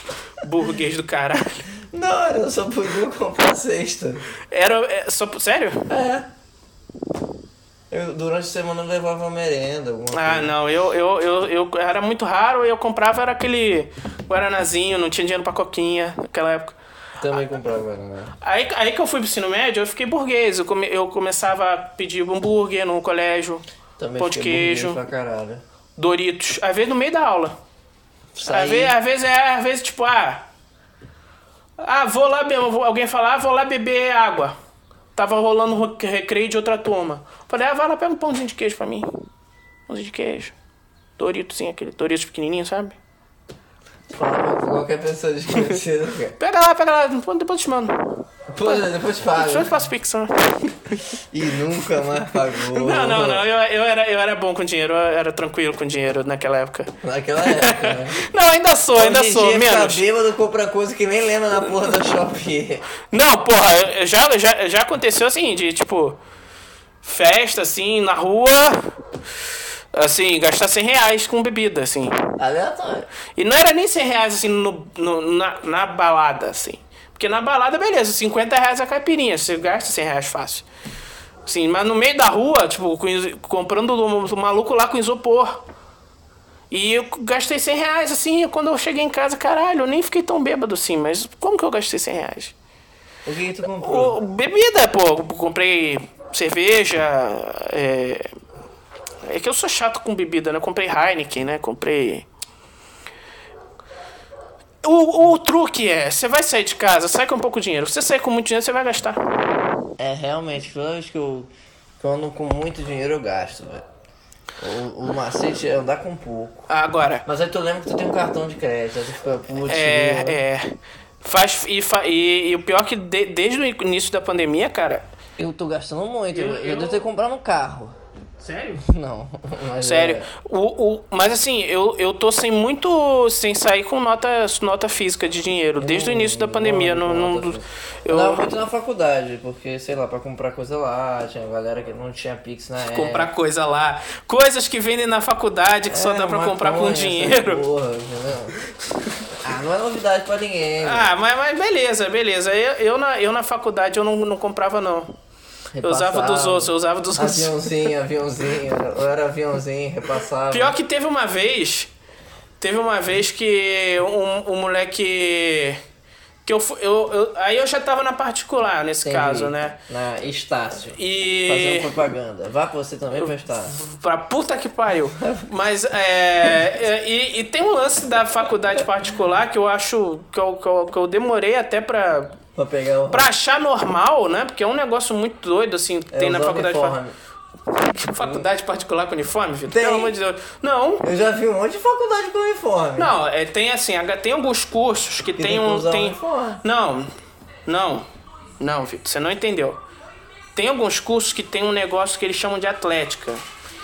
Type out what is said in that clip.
Burguês do caralho. Não, eu só podia comprar sexta. Era. é, só, sério? É. Eu, durante a semana eu levava merenda, alguma Ah, coisa. não, eu, eu, eu, eu era muito raro eu comprava era aquele guaranazinho, não tinha dinheiro pra coquinha naquela época. ah, Também comprava, né? Aí, aí que eu fui pro ensino médio, eu fiquei burguês. Eu, come, eu começava a pedir hambúrguer no colégio, Também pão de fiquei burguês queijo, Pra caralho. Doritos. Às vezes no meio da aula. Às Saí, vezes, às vezes é, às vezes tipo, ah. Ah, vou lá be- vou- Alguém falar, ah, vou lá beber água. Tava rolando ro- recreio de outra turma. Falei, ah, vai lá, pega um pãozinho de queijo pra mim. Pãozinho de queijo. Doritos, sim, aquele Doritos pequenininho, sabe? falava com qualquer pessoa desconhecida, cara. Pega lá, pega lá, depois depois eu te mando. Pô, depois Deixa eu paga. faço pix, né? E nunca mais pagou. Não, não, não, eu, eu, era, eu era bom com dinheiro, eu era tranquilo com dinheiro naquela época. Naquela época, né? Não, ainda sou, ainda Hoje em sou, dia, fica menos. bêbado, compra coisa que nem lembra na porra do shopping. Não, porra, eu- já, já, já aconteceu assim, de tipo, festa assim, na rua, assim, gastar 100 reais com bebida, assim. Aleatório. E não era nem 100 reais assim no, no- na, na balada, assim. Porque na balada, beleza, 50 reais a caipirinha, você gasta 100 reais fácil. Assim, mas no meio da rua, tipo, com is- comprando do, do maluco lá com isopor. E eu gastei 100 reais, assim, quando eu cheguei em casa, caralho, eu nem fiquei tão bêbado assim, mas como que eu gastei 100 reais? O que, que tu comprou? Pô, bebida, pô. Comprei cerveja. É... é que eu sou chato com bebida, né? Comprei Heineken, né? Comprei. O, o truque é: você vai sair de casa, sai com pouco dinheiro. Se você sair com muito dinheiro, você vai gastar. É, realmente, toda vez que eu, que eu ando com muito dinheiro, eu gasto, velho. O, o macete é andar com pouco. Agora, Mas aí tu lembra que tu tem um cartão de crédito, aí tu fica puto. né? é. é faz, e, fa- e, e o pior é que de- desde o início da pandemia, cara. Eu tô gastando muito, eu, Eu- eu eu- devo ter comprado um carro. Sério? Não, mas Sério. é- O, o, mas assim, eu, eu tô sem muito. sem sair com nota, nota física de dinheiro, desde o Hum, início da pandemia. Não, não, eu Não, muito na faculdade, porque, sei lá, pra comprar coisa lá, tinha galera que não tinha Pix na época. comprar coisa lá. Coisas que vendem na faculdade que só É, dá pra comprar com maconha, dinheiro. essa Porra, entendeu? ah, não é novidade pra ninguém. Ah, mas, mas beleza, beleza. Eu, eu, na, eu na faculdade eu não, não comprava, não. É Eu usava dos outros, eu usava dos Assim, outros. Aviãozinho, aviãozinho, eu era aviãozinho, repassava. Pior que teve uma vez. Teve uma vez que um, um moleque. Que eu, fu- eu, eu- Aí eu já tava na particular nesse Entendi. caso, né? Na Estácio. E. Fazendo propaganda. Vá pra você também pra Estácio. Pra puta que pariu. Mas é. é, e, e tem um lance da faculdade particular que eu acho que eu, que eu, que eu demorei até pra Pra pegar o. Pra achar normal, né? Porque é um negócio muito doido, assim, que é, tem os na faculdade. uniforme. Faculdade particular com uniforme, Vitor? Tem. Pelo amor de Deus. Não. Eu já vi um monte de faculdade com uniforme. Não, é, tem assim, aga- tem alguns cursos que tem tem que um. usar Tem... uniforme. Não, não, não, Vitor, você não entendeu. Tem alguns cursos que tem um negócio que eles chamam de atlética.